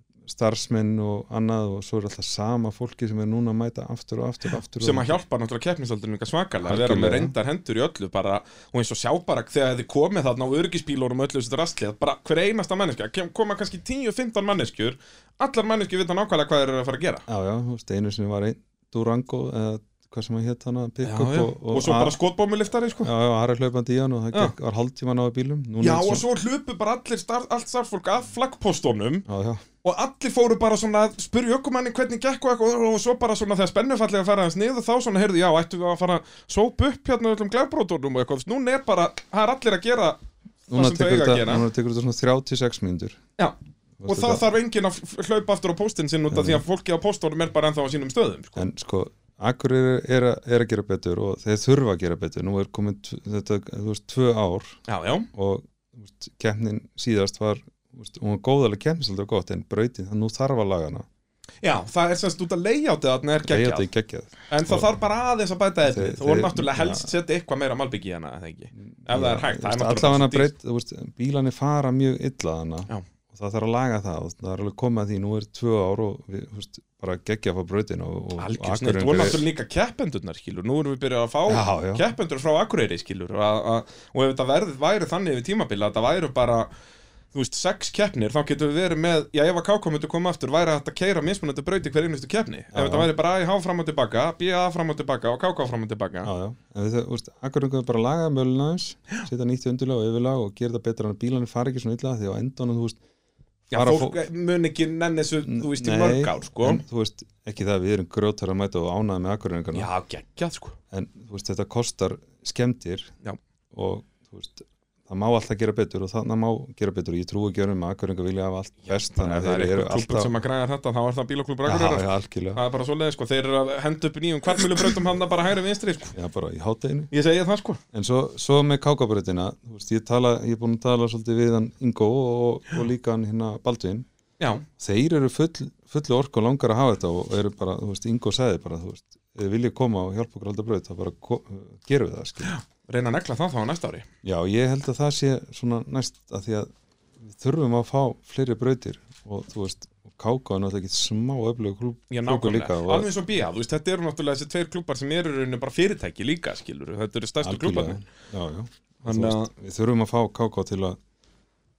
starfsmenn og annað og svo er alltaf sama fólki sem er núna að mæta aftur og aftur og aftur sem og að hjálpa náttúrulega keppnisaldurinn eitthvað svakalega, að vera með Algjörlega. reyndar hendur í öllu bara, og eins og sjá bara þegar þið komið þarna á örgisbílunum öllu þessu drastli að bara hver einasta manneskja, kem- koma kannski 10-15 manneskjur, allar manneskjur vita nákvæmlega hvað þeir eru að fara að gera Já, já, þú veist, einu sem var einn Durango eða hvað sem að hétt hana Já, pick-up já. og, og svo bara skotbómuliftari sko. Já, já, Ari hlaupandi í hann og það Já. gekk, var hálftíma náðu bílum núna Já, er og svo- svo hlupu bara allir starf, allt starffólk af flaggpóstónum Já, já, og allir fóru bara svona að spurja ökumanni hvernig gekk og eitthvað og svo bara svona þegar spennufallega fara hans niður þá svona heyrðu já, ættu við að fara að sópa upp hérna öllum glæbrótunum og eitthvað Þú veist, núna er bara, það er allir að gera það sem núna þau tekur eiga að þetta gera núna tekur þetta svona 36 mínútur Já, og Þú veist, þá þetta- þarf enginn að f- hlaupa aftur á póstinn sinn út af því að fólkið á póstónum er bara ennþá á sínum stöðum sko. en sko, akkur er, er, að- er að gera betur og þeir þurfa að gera betur nú er komin t- þetta, þú veist, tvö ár Já, já, og þú veist, keppnin síðast var þú veist, hún var góðalega keppnisaldur gott en brautin, þannig nú þarf að laga hana já, það er semst út að layoutið þarna er Layoutið geggjað er geggjað En það Og- þarf bara aðeins að bæta efnið Þeir- og þeir- náttúrulega helst setja eitthvað meira malbyggi hana, eða ekki Ef það er hægt, það er náttúrulega allaf hana svo dýrt. breyt, þú veist, bílan er fara mjög illa hana Já. og það þarf að laga það og það er alveg komið að því, nú er tvö ár og við, þú veist, bara geggjað fá brautin og, og Algjör Sko, Akureyri snett, og náttúrulega líka keppendurnar skilur, nú erum við byrjað að fá Já, já. keppendur frá Akureyri skilur og, að- að- og ef þetta verð, væri þannig yfir tímabila að það væri bara, þú veist, sex keppnir þá getum við verið með, já ef að kákomundu koma aftur væri þetta að keira mismunandi brauti hver einustu keppni ef Já, þetta já. væri bara AIH fram og tilbaka, BA fram og tilbaka og KK fram og tilbaka Já, já, en við þau, úrst, akkur einhvern bara laga mölun aðeins, setja nýtt undirlag og yfirlag og gera það betra en bílanir fara ekki svona illa því á endanum, þú veist, Já, fara fólk mun ekki nenni þessu, þú veist, í Nei, mörg ár sko. en, þú veist, ekki það, við erum grjótar að mæta og ánæða með akkur Já, geggjað sko en þú veist, þetta kostar skemmtir Já. og þú veist, það má alltaf gera betur og þannig má gera betur og ég trúi ekki örum að akkur vilja hafa allt best, Þannig að það er eitthvað klubur sem að græða þetta, þá er það bílaklubur Já, Akureyrar já, sko. algjörlega, Það er bara svoleiðis sko, þeir eru að henda upp nýjum kvartmjölubrautum hann bara hægri vinstri sko. já, bara í hátteginu Ég segi það sko En svo, svo með kákabröðina, þú veist, ég, tala, ég er búin að tala svolítið við hann Ingo og, og líka hann hérna Baldvin. Já, Þeir eru full, fullu orku og langar að hafa þetta og eru bara, þú veist, Ingo sagði bara, þú veist, eh, viljið koma og hjálpa okkur að halda braut þá bara ko- gerum við það skil. reyna að negla það þá á næsta ári Já, ég held að það sé svona næst að því að við þurfum að fá fleiri brautir og þú veist, og Káka er náttúrulega ekki smá öflögu klúb, Já, klúbur nákvæmlega, líka og alveg eins og bíja, þú veist, þetta eru náttúrulega þessi tveir klubbar sem eru í rauninni bara fyrirtæki líka, skilur þetta eru stærstu klubbarnir Já, já, Þannig Þannig að við þurfum að fá Káka til að